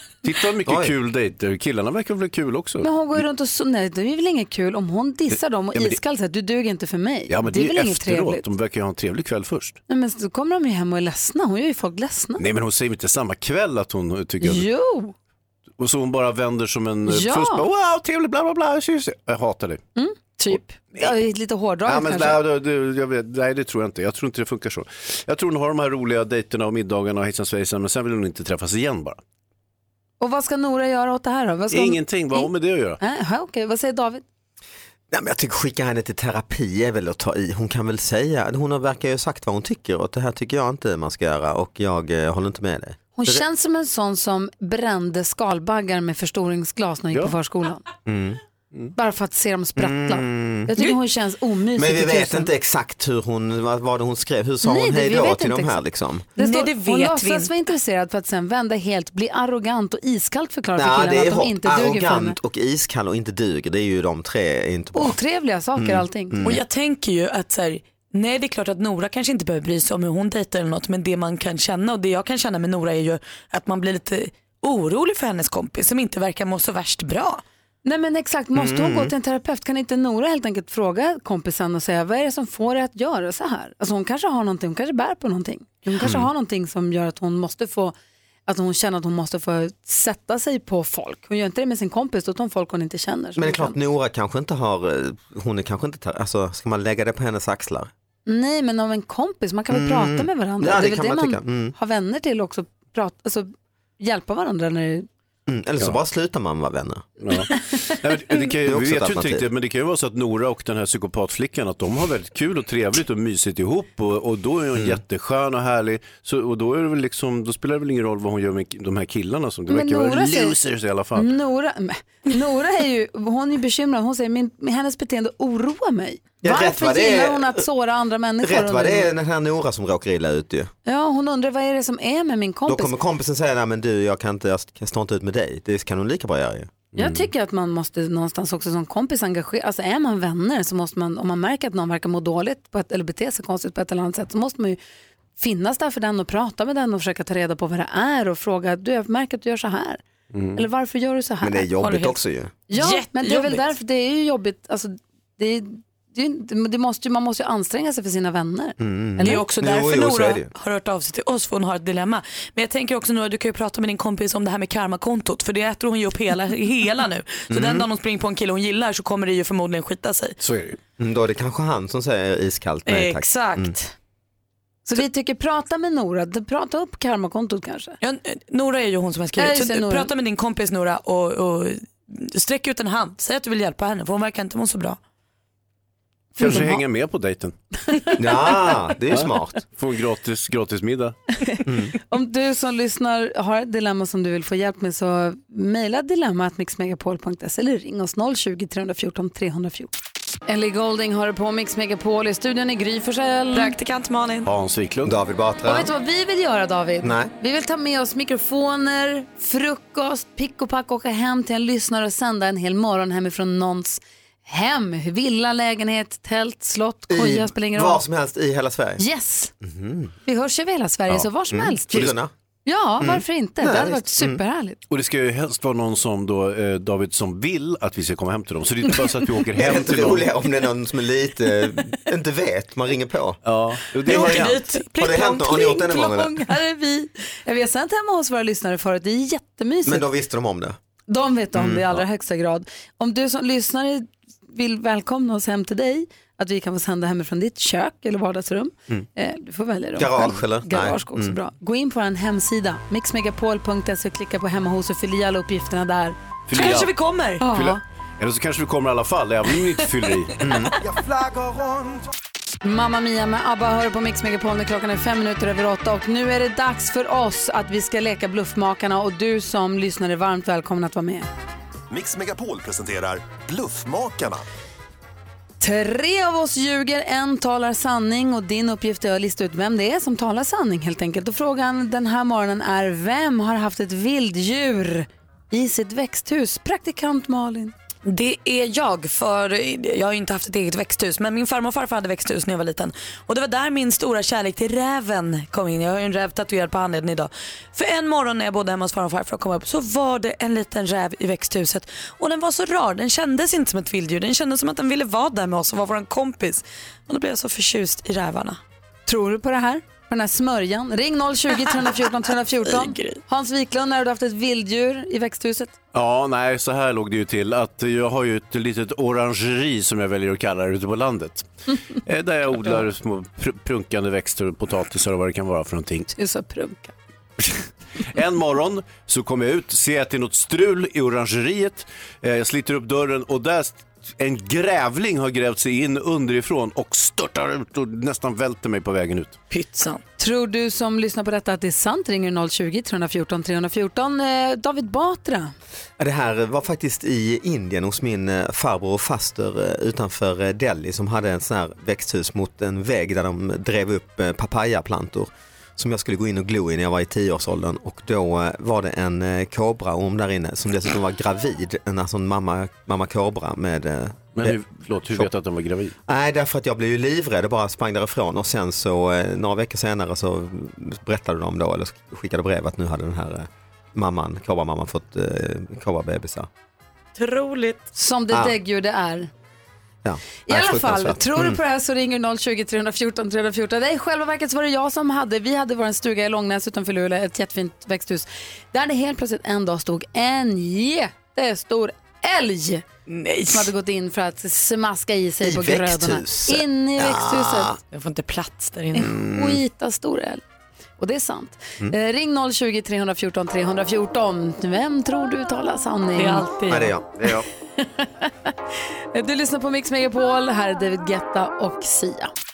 Titta vad mycket Oj. kul dejter. Killarna verkar väl kul också. Men hon går ju runt och så, nej det är väl inget kul om hon dissar dem och Ja, men det- iskallt säger att du duger inte för mig. Ja, men det är väl ju inget efteråt. trevligt. De verkar ju ha en trevlig kväll först. Nej, men så kommer de ju hem och är ledsna, hon gör ju folk ledsna. Nej, men hon säger väl inte samma kväll att hon tycker att... Jo! Och så hon bara vänder som en eh, Ja. fuss. Bara, wow, trevligt, bla, bla, bla. tjus." Jag hatar dig. Mm, typ. Ja, det är lite hårdraget Ja, men, kanske. nej, det, jag vet, nej, det tror jag inte. Jag tror inte det funkar så. Jag tror hon har de här roliga dejterna och middagarna och hejsan svejsan, men sen vill hon inte träffas igen bara. Och vad ska Nora göra åt det här då? Vad ska hon- Ingenting, vad har hon med det att göra? Nej, ja, okej. Vad säger David? Nej, men jag tycker skicka henne till terapi är väl att ta i. Hon kan väl säga, hon har- verkar ju ha sagt vad hon tycker och det här tycker jag inte man ska göra och jag eh, håller inte med dig. Hon Det- känns som en sån som brände skalbaggar med förstoringsglas när hon gick på förskolan. Mm. Bara för att se dem sprattla. Mm. Jag tycker hon känns omysig. Men vi till vet tusan. inte exakt hur hon, vad var det hon skrev, hur sa Nej, hon det- vi hej då vet till inte de här exakt. liksom? Det står, det hon vet vi låtsas inte. vara intresserad för att sen vända helt, bli arrogant och iskallt förklara för Nej, killarna det är att de hot, inte duger för henne. arrogant och iskall och inte duger, det är ju de tre inte bra. Otrevliga saker Mm. allting. Mm. Och jag tänker ju att så här, nej det är klart att Nora kanske inte behöver bry sig om hur hon dejtar eller något men det man kan känna och det jag kan känna med Nora är ju att man blir lite orolig för hennes kompis som inte verkar må så värst bra. Nej men exakt, måste hon Mm. gå till en terapeut? Kan inte Nora helt enkelt fråga kompisen och säga vad är det som får dig att göra så här? Alltså hon kanske har någonting, hon kanske bär på någonting. Hon kanske Mm. har någonting som gör att hon måste få, att hon känner att hon måste få sätta sig på folk. Hon gör inte det med sin kompis, då tar hon folk hon inte känner. liksom. Men det är klart Nora kanske inte har, eh, hon är kanske inte, ter- alltså ska man lägga det på hennes axlar? Nej men om en kompis, man kan väl Mm. prata med varandra? det Ja, är det väl kan det man man tycka. Mm. har vänner till också, prata, alltså, hjälpa varandra när det Mm. Eller så bara slutar man vara vänner. Nej, men det kan Det är ju, också vi vet ett ju inte alternativ. riktigt, men det kan ju vara så att Nora och den här psykopatflickan, att de har väldigt kul och trevligt och mysigt ihop och, och då är hon Mm. jätteskön och härlig. Så, och då, är det väl liksom, då spelar det väl ingen roll vad hon gör med de här killarna som det Men verkar vara Nora Mm. säger- losers i alla fall. Nora, men, Nora är ju, hon är ju bekymrad. Hon säger min, hennes beteende oroar mig. Ja, rätt Varför vad det är- gillar hon att såra andra människor? Rätt vad det är undrar den här Nora som råkar illa ut ju. hon. Ja, hon undrar vad är det som är med min Då kompis? kommer kompisen säga, nej men du jag kan inte, jag st- jag står inte ut med dig. Det kan hon lika bra göra ju. Mm. Jag tycker att man måste någonstans också som kompis engagera, alltså är man vänner så måste man, om man märker att någon verkar må dåligt på ett, eller bete sig konstigt på ett eller annat sätt så måste man ju finnas där för den och prata med den och försöka ta reda på vad det är och fråga, du jag märker att du gör så här. Mm. Eller varför gör du så här? Men det är Har du jobbigt helt- också ju. Ja, men det är väl Jättejobbigt. därför det är ju jobbigt. Alltså, det är, det är, ju inte- det måste ju, man måste ju anstränga sig för sina vänner. Mm. Eller? Det är också därför Nora har hört av sig till oss för hon har ett dilemma. Men jag tänker också Nora, du kan ju prata med din kompis om det här med karmakontot för det äter hon ju upp hela, hela nu. Så Mm. den dagen hon springer på en kille hon gillar så kommer det ju förmodligen skita sig. Så är det ju. Mm, då är det kanske han som säger iskallt nej tack. Exakt. Mm. Så vi tycker prata med Nora, prata upp karmakontot kanske. Ja, Nora är ju hon som har Ja, skrivit. just det, Så Nora. prata med din kompis Nora och, och sträck ut en hand. Säg att du vill hjälpa henne för hon verkar inte må så bra. Kanske Mm. Vill de ha- hänga med på dejten. Ja, det är ju smart. Få en gratis, gratis middag. Om du som lyssnar har ett dilemma som du vill få hjälp med så mejla dilemma.mixmegapol.se eller ring oss 020 314 314. Ellie Golding har det på Mix Megapol i studion i Gry Forssell. Praktikant Malin. Hans Wiklund. David Batra. Och vet du vad vi vill göra David? Nej. Vi vill ta med oss mikrofoner, frukost, pick och pack, åka hem till en lyssnare och sända en hel morgon hemifrån någons hem. Villa, lägenhet, tält, slott, koja, spelar ingen roll. Var som helst i hela Sverige. Yes! Mhm. Vi hörs över hela Sverige, Ja. så var som Mm. helst. Kiruna. Ja, Mm. varför inte? Nej, det hade varit visst. Mm. superhärligt. Och det ska ju helst vara någon som då, eh, David, som vill att vi ska komma hem till dem. Så det är inte bara så att vi åker Det är hem inte till dem. roligare om det är någon som är lite, eh, inte vet, man ringer på. Ja, det har ju hänt. Har det hänt något? Har ni gjort det någon gång? eller? Här är vi. Ja, vi har sänt hemma hos våra lyssnare förut, det är jättemysigt. Men då visste de om det. De vet om Mm, det i allra högsta grad. Om du som lyssnare vill välkomna oss hem till dig, att vi kan få sända hemifrån ditt kök eller vardagsrum. Mm. Eh, du får välja då. Garage själv. eller? Garage går Nej. också Mm. bra. Gå in på vår hemsida, mixmegapol.se och klicka på hemma hos och fyll i alla uppgifterna där. Fyll i allt. kommer. Ja. Fylla- Eller så kanske vi kommer i alla fall, även om ni inte fyller i. Mm. Mm. Mamma Mia med ABBA hör på Mix Megapol när klockan är fem minuter över åtta och nu är det dags för oss att vi ska leka Bluffmakarna och du som lyssnar är varmt välkommen att vara med. Mix Megapol presenterar Bluffmakarna. Tre av oss ljuger, en talar sanning och din uppgift är att lista ut vem det är som talar sanning helt enkelt. Och frågan den här morgonen är vem har haft ett vilddjur i sitt växthus? Praktikant Malin. Det är jag, för jag har ju inte haft ett eget växthus, men min farmor och farfar hade växthus när jag var liten. Och det var där min stora kärlek till räven kom in. Jag har ju en räv tatuerad på handleden idag. För en morgon när jag bodde hemma hos farmor och farfar och kom upp så var det en liten räv i växthuset. Och den var så rar, den kändes inte som ett vilddjur. Den kändes som att den ville vara där med oss och vara vår kompis. Och då blev jag så förtjust i rävarna. Tror du på det här? På den här smörjan? Ring 020 314 314. Hans Wiklund, när har du haft ett vilddjur i växthuset? Ja, nej, så här låg det ju till. Att jag har ju ett litet orangeri som jag väljer att kalla det ute på landet. Eh, Där jag odlar små pr- prunkande växter, potatisar och vad det kan vara för någonting. Du sa prunka. En morgon så kommer jag ut, ser att det är något strul i orangeriet. Eh, Jag sliter upp dörren och där st- en grävling har grävt sig in underifrån och störtar ut och nästan välter mig på vägen ut. Pytsan. Tror du som lyssnar på detta att det är sant ringer 020 314 314. Eh, David Batra. Ja, Det här var faktiskt i Indien hos min eh, farbror och faster eh, utanför eh, Delhi som hade en sån här växthus mot en vägg där de drev upp eh, papayaplantor som jag skulle gå in och glo i när jag var i tioårsåldern och då eh, var det en eh, kobraorm där inne som dessutom var gravid, en alltså en mamma, mamma kobra med... eh, Men hur, förlåt, hur vet du att den var gravid? Nej, därför att jag blev ju livrädd och bara sprang därifrån och sen så eh, några veckor senare så berättade de då, eller skickade brev att nu hade den här eh, mamman, kobramamman fått eh, kobrabebisar. Otroligt. Som det Ah. däggdjur det är. Ja. Mm. I alla fall, tror du på det här så ringer 020 314 314. Nej, i själva verket så var det jag som hade, vi hade vår stuga i Långnäs utanför Luleå, ett jättefint växthus. Där det helt plötsligt en dag stod en jättestor älg. Nej. Som hade gått in för att smaska i sig I på växthuset? grödorna. In i Ja. växthuset. Jag får inte plats där inne. En skitstor älg. Och det är sant. Mm. Eh, ring 020 314 314. Vem tror du talar sanning? Det är alltid Nej, det är jag. Det är jag. Du lyssnar på Mix Megapol, här är David Guetta och Sia.